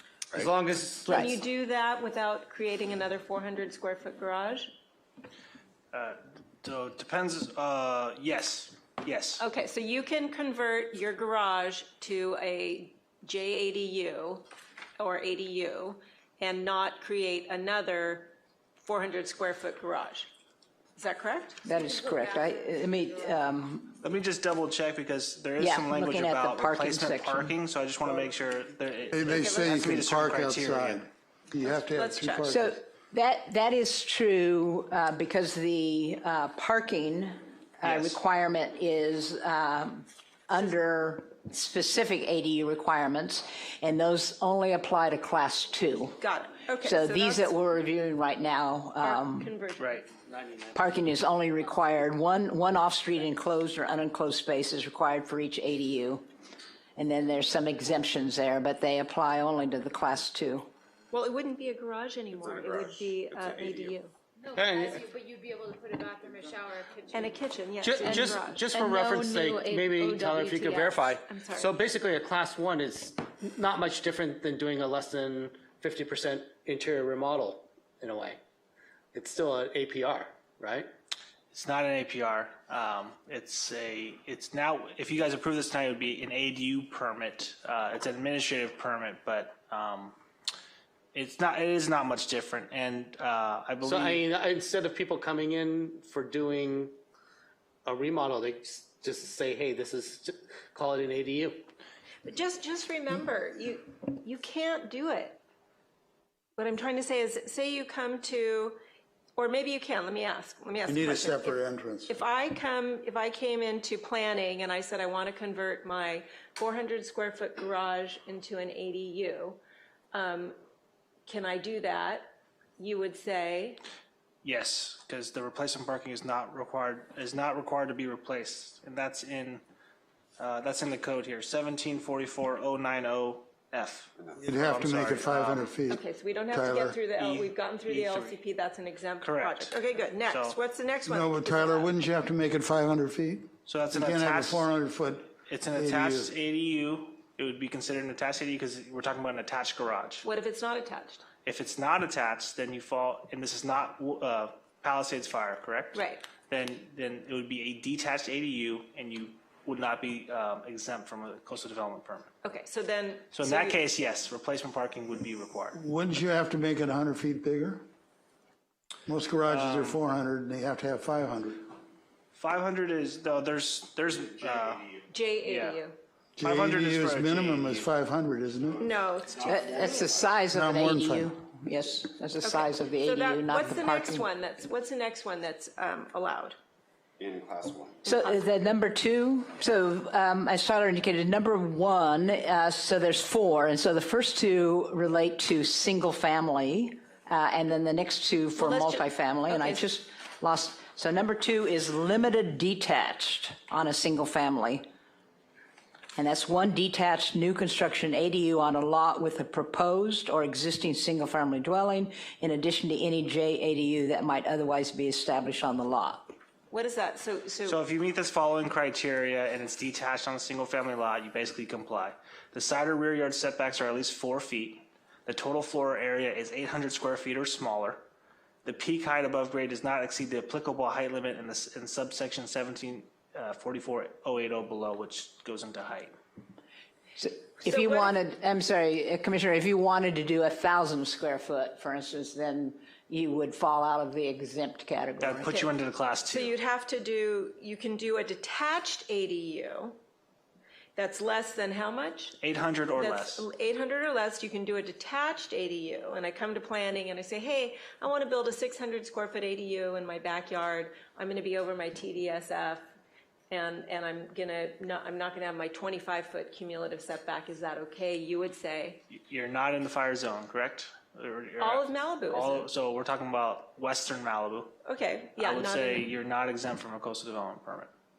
as long as, Can you Right. do that without creating another 400 square foot garage? So it depends, uh, yes, yes. Okay, so you can convert your garage to a JADU or ADU and not create another 400 square foot garage. Is that correct? That is correct. I, I mean, um, Let me just double check because there is Yeah, some language looking at the about parking replacement section. parking, so I just want to make sure there. They may say you that's can meet a certain park criteria. outside. You have to have Let's two check. parking. so that, that is true uh, because the uh, parking uh, Yes. requirement is um, under specific ADU requirements, and those only apply to class two. Got it. Okay. So these that that's we're reviewing right now, um, converted. Right. parking is only required, one, one off-street enclosed or unenclosed space is required for each ADU. And then there's some exemptions there, but they apply only to the class two. Well, it wouldn't be a garage anymore. It would be uh, an ADU. No, but as you, but you'd be able to put a bathroom, a shower, a kitchen. And a kitchen, yes, ju- and a just, garage. just for And no reference sake, new maybe Tyler, if you could OWTS. verify. I'm sorry. So basically, a class one is not much different than doing a less than 50% interior remodel, in a way. It's still an APR, right? It's not an APR. Um, it's a, it's now, if you guys approve this tonight, it would be an ADU permit. Uh, it's an administrative permit, but, um, it's not, it is not much different. And, uh, I So I believe, mean, instead of people coming in for doing a remodel, they s- just say, hey, this is, call it an ADU. Just, just remember, you, you can't do it. What I'm trying to say is, say you come to, or maybe you can, let me ask, let me ask. You the need a question. If- separate entrance. If I come, if I came into planning and I said I want to convert my 400 square foot garage into an ADU, um, can I do that? You would say, yes, because the replacement parking is not required, is not required to be replaced. And that's in, uh, that's in the code here, seventeen forty-four oh nine oh F. You'd Oh, have I'm to make sorry. Um, it 500 feet. okay, so we don't have to get Tyler. E, through the, L- we've gotten through the E3. LCP, that's an exempt Correct. project. Okay, good, So- next, what's the next one? No, but Tyler, wouldn't you have to make it 500 feet? So that's You an can't have a attached, 400 foot. it's an attached ADU. It would be considered an attached ADU because we're talking about an attached garage. What if it's not attached? If it's not attached, then you fall, and this is not uh, Palisades Fire, correct? Right. Then, then it would be a detached ADU, and you would not be um, exempt from a coastal development permit. Okay, so then. So in that you- case, yes, replacement parking would be required. Wouldn't you have to make it 100 feet bigger? Most garages Um, are 400 and they have to have 500. 500 is, though, there's, there's, uh, J ADU. 500 is ADU's for a minimum GAU. is 500, isn't it? No. That- That's the size of No, an more than ADU. five. Yes, that's the size of the So that- ADU, not What's the the parking. next one that's, what's the next one that's um, allowed? in class one. So uh, the number two, so um, as Tyler indicated, number one, uh, so there's four. And so the first two relate to single family, uh, and then the next two for Well, let's ju- multifamily. And I okay. just lost, so number two is limited detached on a single family. And that's one detached new construction ADU on a lot with a proposed or existing single-family dwelling, in addition to any J ADU that might otherwise be established on the lot. What is that? So, So so, if you meet this following criteria and it's detached on a single-family lot, you basically comply. The side or rear yard setbacks are at least four feet. The total floor area is 800 square feet or smaller. The peak height above grade does not exceed the applicable height limit in this, in subsection uh, 1744080 below, which goes into height. If So you what if- wanted, I'm sorry, uh, Commissioner, if you wanted to do a 1,000 square foot, for instance, then you would fall out of the exempt That category. would put you into the class so two. you'd have to do, you can do a detached ADU that's less than how much? 800 or That's less. 800 or less, you can do a detached ADU. And I come to planning and I say, hey, I want to build a 600 square foot ADU in my backyard. I'm going to be over my TDSF. And, and I'm going to, not, I'm not going to have my 25 foot cumulative setback. Is that okay? You would say, You're not in the fire zone, correct? Or- or- all of Malibu all- is So we're talking about western Malibu. Okay, yeah. I would not say in- you're not exempt from a coastal development permit.